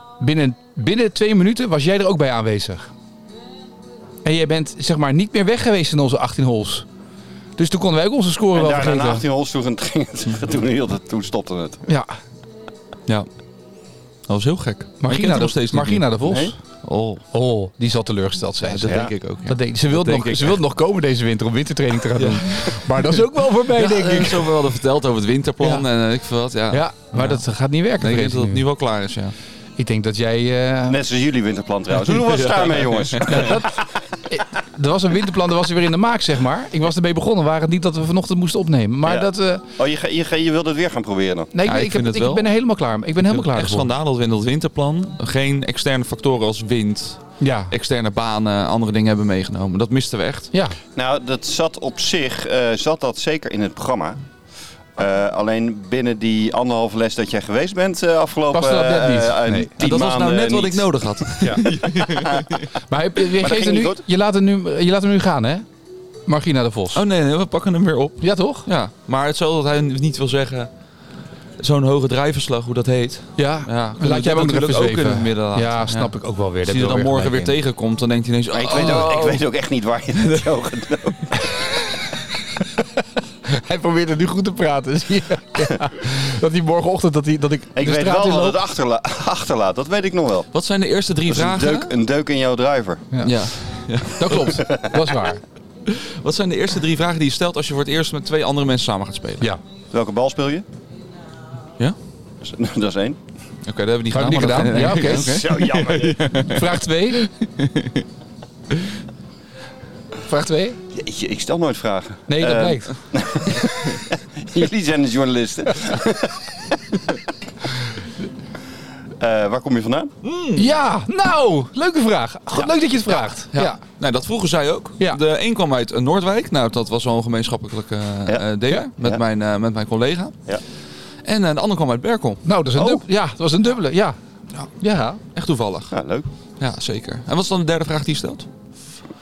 binnen, binnen twee minuten was jij er ook bij aanwezig. En jij bent zeg maar niet meer weg geweest in onze 18 holes. Dus toen konden wij ook onze score En wel daarna na vergeten. 18 holes toen ging het, toen, hield het, toen stopte het. Ja, Ja. Dat was heel gek. Maar ik ken Margina, het nog de, steeds niet Margina de Vos. Nee? meer. Oh, Oh, die zal teleurgesteld zijn. dat zeg. denk ik ook. Ja. Dat denk, ze wil, denk nog, ik ze wil nog komen deze winter om wintertraining te gaan doen. Maar dat is ook wel voorbij, Ja, denk eh, ik. Zoveel hadden verteld over het winterplan Ja. en eh, ik veel wat. Ja. Ja, maar Ja. dat gaat niet werken. Ik denk vrees dat het nu. nu wel klaar is, ja. Ik denk dat jij... eh, Net zoals jullie winterplan trouwens. Hoe was het daarmee, jongens? Er was een winterplan, dat was weer in de maak, zeg maar. Ik was ermee begonnen, waren het niet dat we vanochtend moesten opnemen. Maar Ja. dat... eh, Oh, je, ga- je, ga- je wilde het weer gaan proberen dan? nee, ik, Ja, ik, ik vind heb- het ik wel. ben er helemaal klaar mee. Ik ben helemaal klaar Echt ervoor. schandaal dat we in dat winterplan geen externe factoren als wind, Ja. externe banen, andere dingen hebben meegenomen. Dat misten we echt. Ja. Nou, dat zat op zich, eh, zat dat zeker in het programma. Eh, alleen binnen die anderhalve les dat jij geweest bent eh, afgelopen Paste dat net niet. eh, eh, Nee. tien En dat was nou maanden eh, net wat ik niet. nodig had. Maar, heb- je, geeft ging hem niet nu, goed. je, laat hem nu, je laat hem nu gaan, hè? Margina de Vos. Oh nee, nee, we pakken hem weer op. Ja, toch? Ja, maar hetzelfde dat hij niet wil zeggen. Zo'n hoge drijverslag, hoe dat heet. Ja. Ja, Laat jij hem ook nog even natuurlijk ook in zweven. het midden laten. Ja, snap ik ook wel weer. Als Daar hij heb er dan je morgen weer gelijk in. tegenkomt, dan denkt hij ineens... Maar ik, oh, weet ook, ik weet ook echt niet waar je het zo gedaan Hij probeert het nu goed te praten. zie je? Ja. Dat hij morgenochtend dat, hij, dat ik, Ik de weet straat wel in dat het loop. achterla- achterlaat, dat weet ik nog wel. Wat zijn de eerste drie Dat is een vragen? deuk, een deuk in jouw driver. Ja. Ja. Dat klopt. Dat is waar. Wat zijn de eerste drie vragen die je stelt als je voor het eerst met twee andere mensen samen gaat spelen? Ja. Welke bal speel je? Ja? Dat is- Dat is één. Oké, dat hebben we niet Hebben we gedaan. niet maar dat- gedaan? Ja, oké. nee, Zo jammer. Vraag 2. Vraag 2? Jeetje, ik stel nooit vragen. Nee, dat Eh, blijkt. Jullie zijn de journalisten. Eh, waar kom je vandaan? Ja, nou, leuke vraag. Goed, Leuk dat je het vraagt. Ja. Ja. Nou, dat vroegen zij ook. Ja. De een kwam uit eh, Noordwijk. Nou, dat was wel een gemeenschappelijke eh eh, deler Ja. Met, Ja. Mijn, eh, met mijn collega. Ja. En eh, de ander kwam uit Berkel. Nou, dat is een Oh. dubbele. Ja, dat was een dubbele. Ja. Ja. Ja. Echt toevallig. Nou, leuk. Ja, zeker. En wat is dan de derde vraag die je stelt?